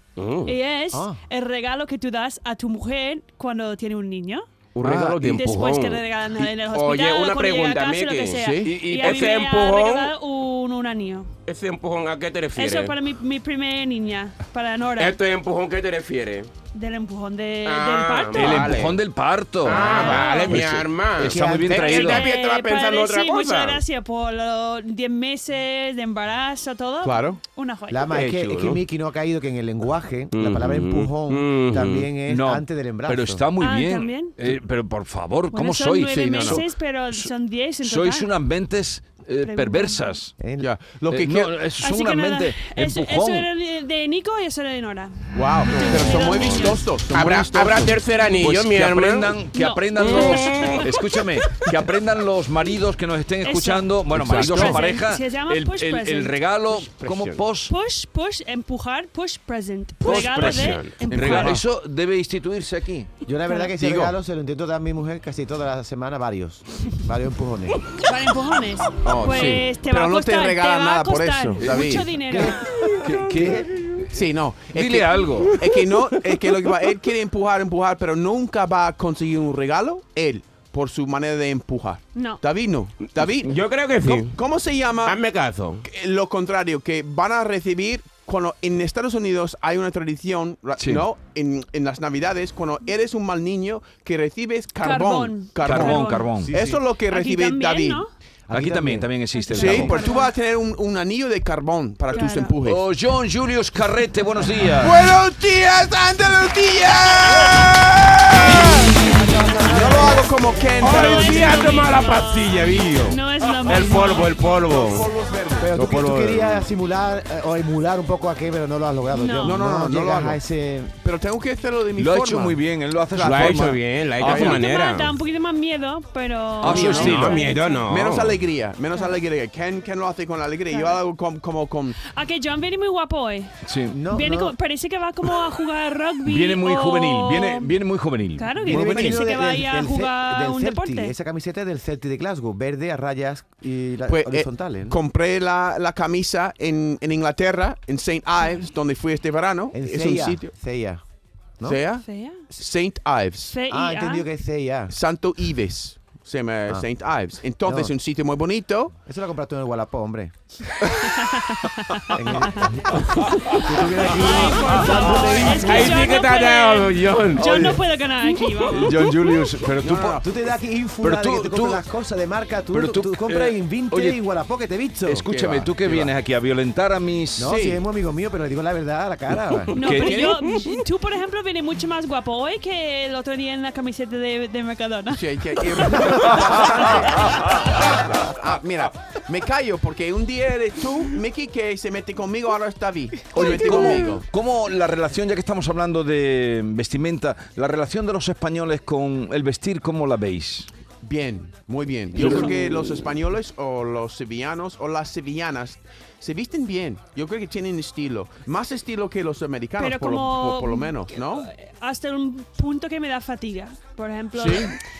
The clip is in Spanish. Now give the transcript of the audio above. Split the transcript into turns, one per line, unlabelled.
Mm,
Y es
Ah.
el regalo que tú das a tu mujer cuando tiene un niño.
Un regalo de
Y después que
empujón.
le regalan en el hospital.
Oye,
o
una
cuando llega a
pregunta,
casa, lo que
Miki.
sea.
Sí.
Y- y
Y a mí
ese
me ha
empujón-
regalado un, un anillo.
¿Ese empujón a qué te refieres?
Eso para mi, mi primera niña, para Nora,
¿Este empujón qué te refieres?
del empujón de,
Ah,
del
El
parto.
vale.
empujón del parto.
Ah, vale, mi
Pues,
arma.
Está muy bien
Es que
traído.
también estaba
Eh,
pensando
padre,
otra
sí,
cosa.
Muchas gracias por los 10 meses de embarazo, todo.
Claro.
Una joya.
Lama, es
Qué
que, es que
chulo.
Miki no ha caído que en el lenguaje la palabra
Mhm.
empujón
Mhm.
también es
No,
antes del embarazo.
Pero está muy
Ah,
bien.
¿también?
Eh, pero por favor,
Bueno,
¿cómo
son
sois?
nueve
Sí, no, no.
meses, pero son 10 en total.
Sois unas mentes eh,
Preguntando.
perversas.
¿Eh?
Ya, Lo que
Eh,
quiero-
no, eso
Así
son
que
unas
nada,
mentes
eso,
empujón.
eso era de de Nico y eso era de Nora.
Wow, pero son muy
Pero-
vistosos. son muy
¿Habrá,
vistosos.
¿Habrá tercer anillo,
Pues
mi
que
hermano?
aprendan, que
No.
aprendan los, escúchame, que aprendan los maridos que nos estén
Eso.
escuchando, bueno,
Push
maridos o
present.
pareja,
Se llama
el,
push
el- el
present. Pues
regalo como
present.
post,
Push, push, empujar, push present.
Post
regalo
present.
de
el
empujar.
regalo. eso debe instituirse aquí.
Yo la verdad que ese
Digo.
regalo se lo intento dar a mi mujer casi toda la semana, varios. Varios empujones.
Para empujones.
Oh,
pues
sí.
te
Pero
va a
no te
costar,
regalan
va a
nada por
costar
eso, David.
Mucho dinero.
¿Qué- qué?
Sí, no. es
Dile
que-
algo.
Es que no, es que lo que va, él quiere empujar, empujar, pero nunca va a conseguir un regalo, él, por su manera de empujar.
No.
David no. David,
Yo creo que sí.
¿cómo, cómo se llama
Hazme caso.
eh, lo contrario? Que van a recibir cuando en Estados Unidos hay una tradición, ra-
Sí.
¿no? En, en las navidades, cuando eres un mal niño, que recibes carbón.
Carbón.
Carbón,
Carbón.
carbón.
Sí,
Eso es lo que
Aquí
recibe
también,
David.
¿no?
Aquí también, también existe el
Sí,
carbón.
pero tú vas a tener un, un anillo de carbón para tus
Claro.
empujes.
O Oh, John Julius Carrete, buenos días.
¡Buenos días, Andalucía! No lo hago como Ken.
Hoy
pero-
sí ha tomado la pastilla, Guillo.
No es lo mismo.
El polvo, el polvo.
Pero tú,
No puedo
tú
ver.
querías simular eh, o emular un poco a qué, pero no lo has logrado.
No.
Yo-
No, no, no, no lo
llegas
hago.
a ese...
Pero tengo que hacerlo de mi
Lo ha
forma.
hecho muy bien, él lo hace a su
Lo ha
forma.
hecho bien, lo ha hecho a
Ay,
su
no.
Da,
manera.
un poquito más miedo, pero.
Ah,
A su
No,
estilo.
no,
No, miedo no.
Menos alegría, menos alegría. Ken, Ken lo hace con alegría. Yo hago com- como con...
Ah, que John viene muy guapo hoy.
Sí.
No,
viene
no.
como- parece que va como a jugar rugby.
Viene muy
o-
juvenil, viene, viene muy juvenil.
Claro que
Viene
parece
venido
que
de-
vaya a
del- del Ce-
jugar
del
un
Celtic.
deporte.
Esa camiseta es del Celtic de Glasgow, verde a rayas y la-
Pues, eh,
horizontales. ¿no?
compré la, la camisa en, en Inglaterra, en St. Ives, donde fui este verano.
En
es
CIA,
un sitio...
CIA, ¿no?
¿Sea?
Fea.
St. Ives.
Fea.
Ah, he entendido que es CIA. Eso
Santo Ives. Se llama
Ah.
St. Ives. Entonces,
No.
un sitio muy bonito.
lo compraste en el Wallapop, hombre. En el- Si tuviera aquí-
Por favor, es que yo
Ahí sí que
no
te ha dado,
puedo-
John.
Yo no puedo ganar aquí, vamos.
John Julius, pero tú...
No, no, no, Tú te das aquí
Pero
infura de
tú-
que te compras
tú-
las cosas de marca. Tú,
pero
tú,
tú,
compras
eh,
en Vinted
oye,
y en Wallapop, que te he visto.
Escúchame,
va,
¿tú que
va.
vienes aquí a violentar a mis...?
No, si es un amigo mío, pero le digo la verdad a la cara. va.
No,
¿Qué
pero yo, tú, por ejemplo, vienes mucho más guapo hoy que el otro día en la camiseta de, de Mercadona.
Sí, hay que- Ah, mira, Me callo porque un día eres tú, Mickey, que se mete conmigo, ahora está David. Se mete
¿cómo,
conmigo.
cómo la relación, ya que estamos hablando de vestimenta, la relación de los españoles con el vestir, cómo la veis?
Bien, muy bien. Yo creo que los españoles o los sevillanos o las sevillanas se visten bien. Yo creo que tienen estilo. Más estilo que los americanos,
Pero
por,
como-
lo, por- por lo menos, ¿no?
Hasta un punto que me da fatiga. Por ejemplo,
Sí. Ah,